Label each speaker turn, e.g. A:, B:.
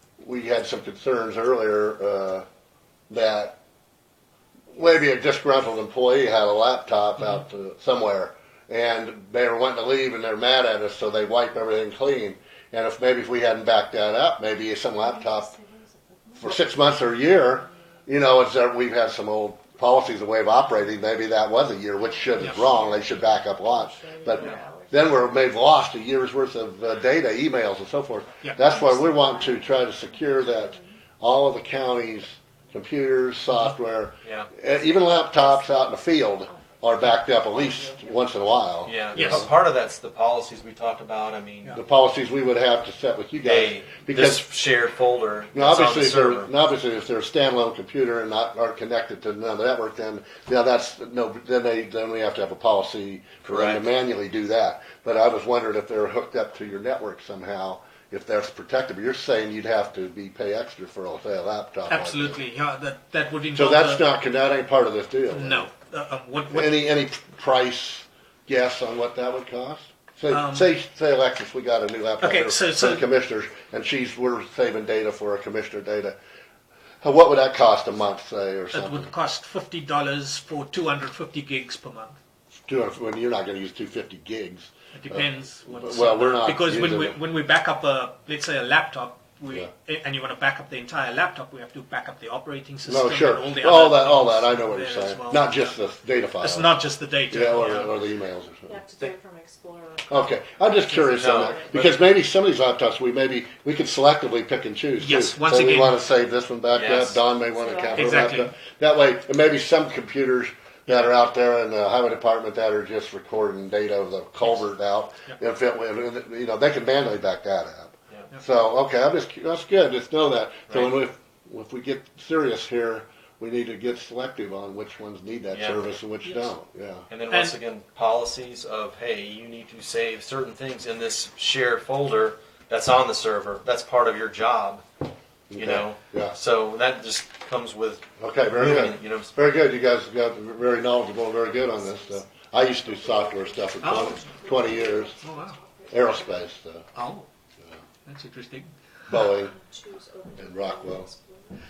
A: we had some concerns earlier uh, that maybe a disgruntled employee had a laptop out to, somewhere and they were wanting to leave and they're mad at us, so they wipe everything clean. And if maybe if we hadn't backed that up, maybe some laptop for six months or a year, you know, it's that we've had some old policies, a way of operating. Maybe that was a year, which shouldn't
B: Yes.
A: wrong. They should back up lots, but then we're maybe lost a year's worth of uh, data, emails, and so forth.
B: Yeah.
A: That's why we want to try to secure that all of the counties. Computers,
B: Mm-hmm.
A: software,
C: Yeah.
A: uh, even laptops out in the field are backed up at least once in a while.
C: Yeah.
B: Yes.
C: But part of that's the policies we talked about. I mean,
B: Yeah.
A: The policies we would have to set with you guys
C: hey, this shared folder
A: Now,
C: that's on
A: obviously,
C: the
A: if they're,
C: server.
A: now, obviously, if they're a standalone computer and not aren't connected to another network, then now that's no. Then they then we have to have a policy for them to
C: Correct.
A: manually do that. But I was wondering if they're hooked up to your network somehow, if that's protected. But you're saying you'd have to be pay extra for say a laptop. like that.
B: Absolutely. Yeah, that, that would
A: So
B: involve.
A: that's
B: a-
A: not that ain't part of this deal. is it?
B: No. Uh, um, what, what,
A: Any any price guess on what that would cost? Say,
B: Um,
A: say, say, Alexis, we got a new laptop
B: Okay,
A: here
B: so-
A: for
B: so-
A: the commissioners, and she's we're saving data for our commissioner data. Uh, What would that cost a month, say, or
B: that
A: something?
B: would cost $50 for 250 gigs per month.
A: Two hundred. When you're not going to use two fifty gigs.
B: It depends. what's-
A: Uh, well, we're not
B: Because when
A: using
B: we,
A: it.
B: when we back up, a, let's say, a laptop, we,
A: Yeah.
B: and you want to back up the entire laptop, we have to back up the operating system
A: No, sure.
B: and all the
A: All
B: other
A: that, all
B: things
A: that. I know what you're
B: there as
A: saying.
B: well.
A: Not just the data file.
B: It's not just the data.
A: Yeah, or,
B: yeah.
A: or the emails or
D: You
A: something.
D: have to do it from Explorer.
A: Okay, I'm just curious on
C: No,
A: that
C: but-
A: because maybe some of these laptops we maybe we could selectively pick and choose. too.
B: Yes, once
A: so we
B: again-
A: want to save this one back up.
C: Yes.
A: Don may want to cap her
B: Exactly.
A: laptop. That way, and maybe some computers that are out there in the highway department that are just recording data of the culvert out. If it, if it- you know, they can manually back that up.
C: Yeah.
A: So okay, I'm just cu- that's good. Just know that. So when we, if we get serious here, we need to get selective on which ones need that
C: Yeah.
A: service and which don't. Yeah.
C: And then
B: And-
C: once again, policies of hey, you need to save certain things in this shared folder that's on the server. That's part of your job. You
A: Okay.
C: know.
A: Yeah.
C: So that just comes with.
A: Okay, very
C: moving
A: good.
C: it, You know.
A: Very good. You guys got very knowledgeable, and very good on this stuff. I used to do software stuff for 20,
B: Oh.
A: 20 years,
B: Oh, wow.
A: aerospace stuff,
B: Oh, that's interesting.
A: Boeing,
D: Choose open
A: and Rockwell.